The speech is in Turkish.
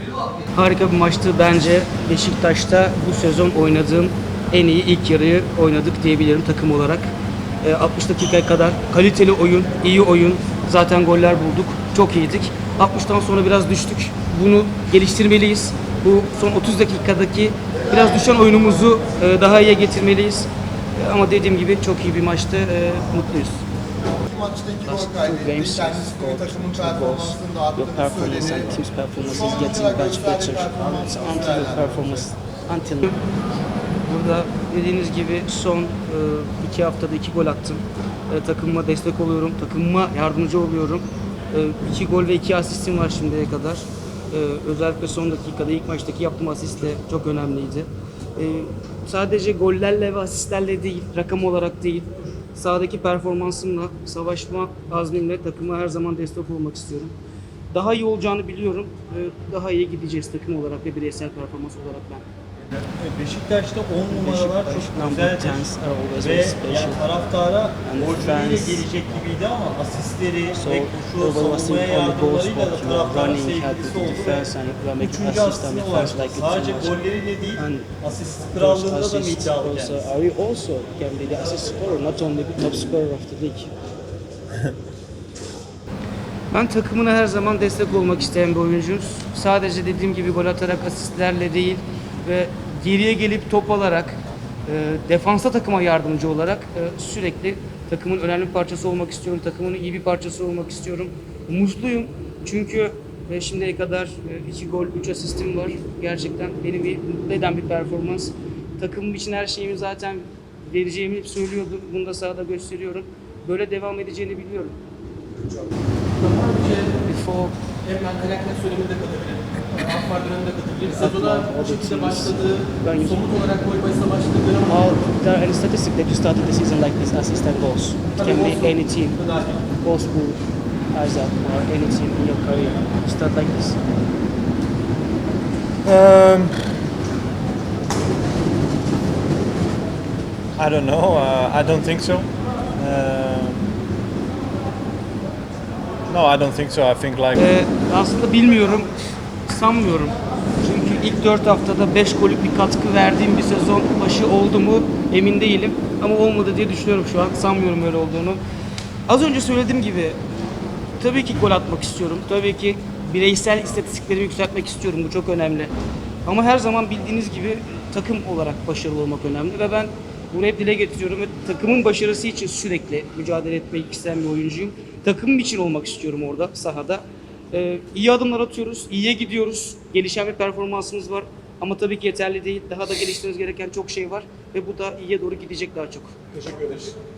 Harika bir maçtı bence. Beşiktaş'ta bu sezon oynadığım en iyi ilk yarıyı oynadık diyebilirim takım olarak. Ee, 60 dakikaya kadar kaliteli oyun, iyi oyun, zaten goller bulduk. Çok iyiydik. 60'tan sonra biraz düştük. Bunu geliştirmeliyiz. Bu son 30 dakikadaki biraz düşen oyunumuzu e, daha iyiye getirmeliyiz. Ama dediğim gibi çok iyi bir maçtı. E, Mutluyuz. Bu maçta iki Last gol two kaydetti. games Kendisi ve scored takımın two goals. performansını Your performance söyledi. and team's performance is getting much better. until your performance until Burada dediğiniz gibi son e, iki haftada iki gol attım. E, takımıma destek oluyorum, takımıma yardımcı oluyorum. E, iki gol ve iki asistim var şimdiye kadar. Özellikle son dakikada ilk maçtaki yaptığım asist de çok önemliydi. Sadece gollerle ve asistlerle değil, rakam olarak değil, sahadaki performansımla, savaşma azmimle takıma her zaman destek olmak istiyorum. Daha iyi olacağını biliyorum. E, Daha iyi gideceğiz takım olarak ve bireysel performans olarak ben. Beşiktaş'ta 10 numaralar Beşiktaş çok number güzeldir. 10s are always Ve yani taraftara fans- gelecek gibiydi ama asistleri So ve koşu savunmaya yardımlarıyla da taraftarın sevgilisi oldu. Üçüncü like it Sadece golleriyle değil, asist krallığında da mı iddialı also, kendisi? are you also can be the assist scorer, not only the top scorer of the league. Ben takımına her zaman destek olmak isteyen bir oyuncuyum. Sadece dediğim gibi gol atarak asistlerle değil ve geriye gelip top alarak, e, defansa takıma yardımcı olarak e, sürekli takımın önemli parçası olmak istiyorum. Takımın iyi bir parçası olmak istiyorum. Mutluyum çünkü e, şimdiye kadar e, iki gol, üç asistim var. Gerçekten beni bir mutlu eden bir performans. Takımım için her şeyimi zaten vereceğimi hep söylüyordum. Bunu da sahada gösteriyorum. Böyle devam edeceğini biliyorum. Önce Before hem Ankara'nın döneminde katılabilir, Akbar döneminde katılabilir. Sezona bu şekilde başladı, Ben- somut olarak gol sayısına başladı All there are any statistics that you started the season like this, assist and goals. It can be any team, dahil. Wolfsburg, Ajax, or any team in your career. You start like this. Um, I don't know. Uh, I don't think so. Um, no, I don't think so. I think like Ee, aslında bilmiyorum, sanmıyorum. Çünkü ilk 4 haftada 5 gollük bir katkı verdiğim bir sezon başı oldu mu emin değilim. Ama olmadı diye düşünüyorum şu an. Sanmıyorum öyle olduğunu. Az önce söylediğim gibi tabii ki gol atmak istiyorum. Tabii ki bireysel istatistiklerimi yükseltmek istiyorum. Bu çok önemli. Ama her zaman bildiğiniz gibi takım olarak başarılı olmak önemli ve ben bunu hep dile getiriyorum ve takımın başarısı için sürekli mücadele etmek isteyen bir oyuncuyum. Takımım için olmak istiyorum orada sahada. Ee, iyi adımlar atıyoruz, iyiye gidiyoruz. Gelişen bir performansımız var. Ama tabii ki yeterli değil. Daha da geliştirmemiz gereken çok şey var ve bu da iyiye doğru gidecek daha çok. Teşekkür ederiz.